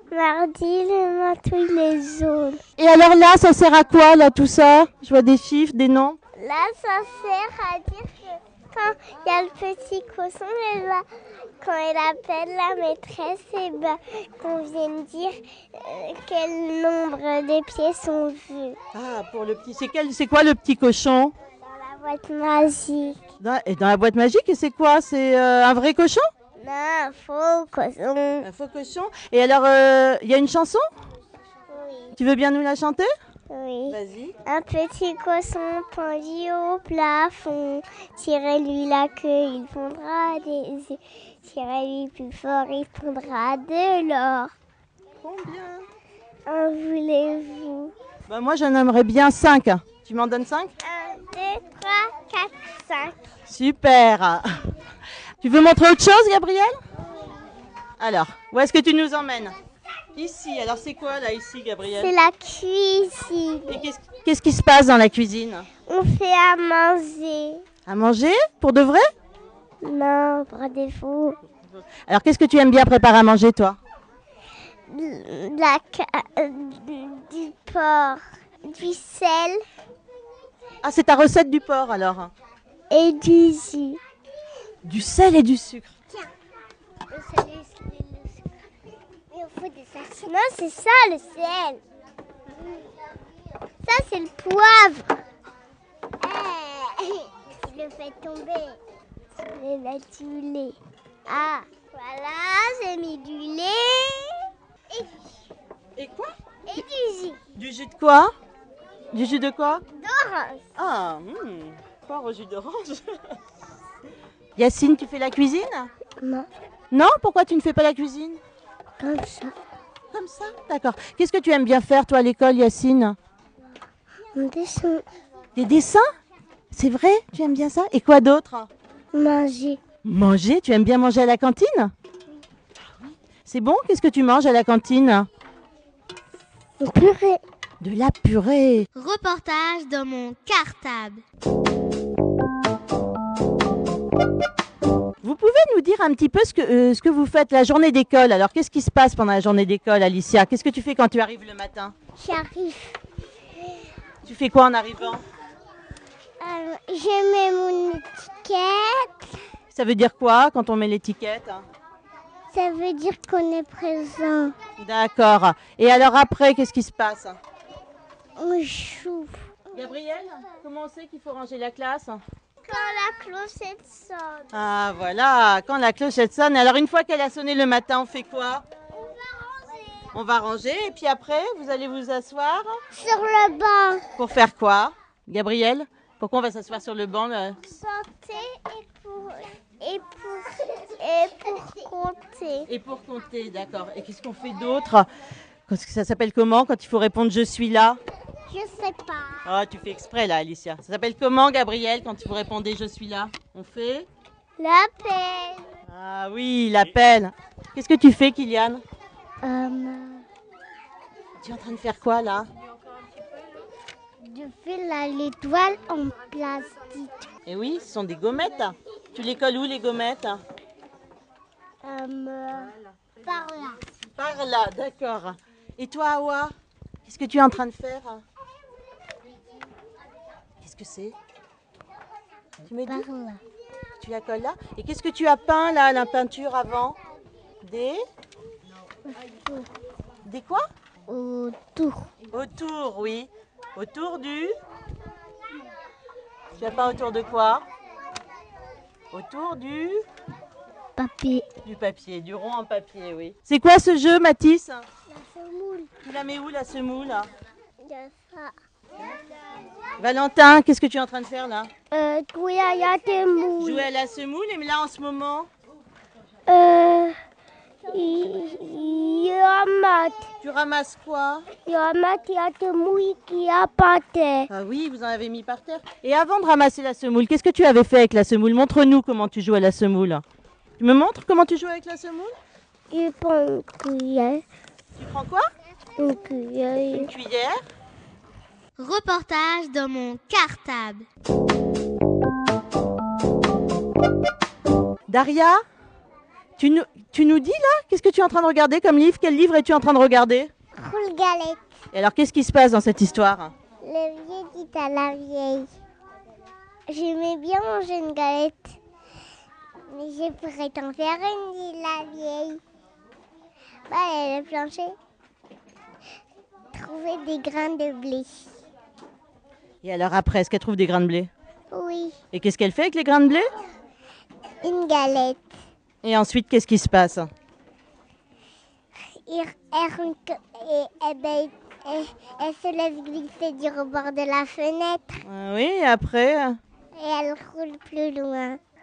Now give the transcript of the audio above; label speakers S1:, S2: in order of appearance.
S1: Mardi, le manteau, il est jaune.
S2: Et alors là, ça sert à quoi là tout ça Je vois des chiffres, des noms.
S1: Là, ça sert à dire que quand il y a le petit cochon, et là, quand elle appelle la maîtresse, et ben, qu'on vienne dire euh, quel nombre de pieds sont vus
S2: Ah, pour le petit. C'est quel C'est quoi le petit cochon
S1: dans la boîte magique.
S2: dans, et dans la boîte magique, et c'est quoi C'est euh, un vrai cochon
S1: Non, faux cochon.
S2: Un faux cochon. Et alors, euh, il y a une chanson
S1: Oui.
S2: Tu veux bien nous la chanter
S1: Oui.
S2: Vas-y.
S1: Un petit cosson pendu au plafond. Tirez-lui la queue, il fondra des œufs. Tirez-lui plus fort, il fondra de l'or.
S2: Combien
S1: En voulez-vous
S2: bah, Moi, j'en aimerais bien 5. Tu m'en donnes 5
S1: Un, deux, trois, quatre, cinq.
S2: Super. Tu veux montrer autre chose, Gabriel Alors, où est-ce que tu nous emmènes Ici. Alors, c'est quoi là, ici,
S1: C'est
S2: Gabriel
S1: la cuisine.
S2: Et qu'est-ce- Qu'est-ce qui se passe dans la cuisine
S1: On fait à manger.
S2: À manger Pour de vrai
S1: Non, rendez-vous.
S2: Alors, qu'est-ce que tu aimes bien préparer à manger, toi
S1: La, ca- euh, du porc, du sel
S2: Ah, c'est ta recette du porc, alors.
S1: et du jus.
S2: Du sel et du sucre.
S1: Le sel et le sucre. Mais on fout des salsines. Non, c'est ça le sel. Ça, c'est le poivre. Eh, tu le fais tomber. Tu le mets du lait. Ah, voilà, j'ai mis du lait et,
S2: Et quoi
S1: et du jus
S2: Du jus de quoi Du jus de quoi
S1: d'orange.
S2: Ah, hmm, porc au jus d'orange. Yacine, tu fais la cuisine
S1: Non,
S2: Non, pourquoi tu ne fais pas la cuisine
S1: comme ça.
S2: Comme ça D'accord. Qu'est-ce que tu aimes bien faire, toi, à l'école, Yacine
S1: On descend
S2: Des dessins C'est vrai Tu aimes bien ça Et quoi d'autre
S1: manger.
S2: Manger Tu aimes bien manger à la cantine C'est bon Qu'est-ce que tu manges à la cantine
S1: On purée.
S2: De la purée.
S3: Reportage dans mon cartable.
S2: Vous pouvez nous dire un petit peu ce que, euh, ce que vous faites la journée d'école. Alors, qu'est-ce qui se passe pendant la journée d'école, Alicia Qu'est-ce que tu fais quand tu arrives le matin
S1: J'arrive.
S2: Tu fais quoi en arrivant
S1: Euh, je mets mon étiquette.
S2: Ça veut dire quoi quand on met l'étiquette
S1: Ça veut dire qu'on est présent.
S2: D'accord. Et alors après, qu'est-ce qui se passe
S1: On joue.
S2: Gabriel, comment on sait qu'il faut ranger la classe
S1: Quand la clochette sonne,
S2: Ah voilà, quand la clochette sonne. Alors une fois qu'elle a sonné le matin, Ah. on fait quoi On va ranger et puis après, vous allez vous asseoir
S1: sur le banc,
S2: pour faire quoi Gabriel, pourquoi on va s'asseoir sur le banc euh, là
S1: santé et pour et pour et pour compter.
S2: Et pour compter, d'accord. Et qu'est-ce qu'on fait d'autre Qu'est-ce que Ça s'appelle comment quand il faut répondre je suis là
S1: Je sais pas.
S2: Ah, tu fais exprès là, Alicia. Ça s'appelle comment, Gabriel, quand vous répondez je suis là On fait
S1: La peine.
S2: Ah oui, l'appel. Qu'est-ce que tu fais, Kylian
S1: Euh,
S2: Tu es en train de faire quoi là
S1: je fais la l'étoile en plastique.
S2: Eh oui, ce sont des gommettes. Tu les colles où les gommettes
S1: Euh, par là.
S2: Par là, d'accord. Et toi, Awa Qu'est-ce que tu es en train de faire Qu'est-ce que c'est Tu me dis
S1: Par là.
S2: Tu la colles là Et qu'est-ce que tu as peint là, la peinture avant Des Des quoi
S1: Autour.
S2: Autour, oui. Autour du. Tu as pas autour de quoi Autour du.
S1: Papier.
S2: Du papier, du rond en papier, oui. C'est quoi ce jeu, Mathis
S1: La semoule.
S2: Tu la mets où la semoule
S1: Il y a ça.
S2: Valentin, qu'est-ce que tu es en train de faire là
S1: Euh, oui, il y a des moules.
S2: Jouer à la semoule et là en ce moment,
S1: Euh, il il y a mat.
S2: tu ramasses quoi
S1: Il y a mat, il y a des mouilles qui a pas terre.
S2: Ah oui, vous en avez mis par terre. Et avant de ramasser la semoule, qu'est-ce que tu avais fait avec la semoule Montre-nous comment tu joues à la semoule. Tu me montres comment tu joues avec la semoule
S1: Il prend une cuillère.
S2: Tu prends quoi
S1: Une cuillère.
S2: Une cuillère.
S3: Reportage dans mon cartable.
S2: Daria, tu nous, tu nous dis là Qu'est-ce que tu es en train de regarder comme livre Quel livre es-tu en train de regarder
S1: Roule galette.
S2: Et alors, qu'est-ce qui se passe dans cette histoire
S1: Le vieux dit à la vieille. J'aimais bien manger une galette. Mais je pourrais t'en faire une, dit la vieille. Bah, elle a planché. Trouver des grains de blé.
S2: Et alors, après, est-ce qu'elle trouve des grains de blé
S1: Oui,
S2: Et qu'est-ce qu'elle fait avec les grains de blé
S1: une galette.
S2: Et ensuite, qu'est-ce qui se passe
S1: Ir- er- et- eh ben, elle, Elle, elle se laisse glisser du rebord de la fenêtre
S2: Ah oui, et après, euh,
S1: et elle roule plus loin.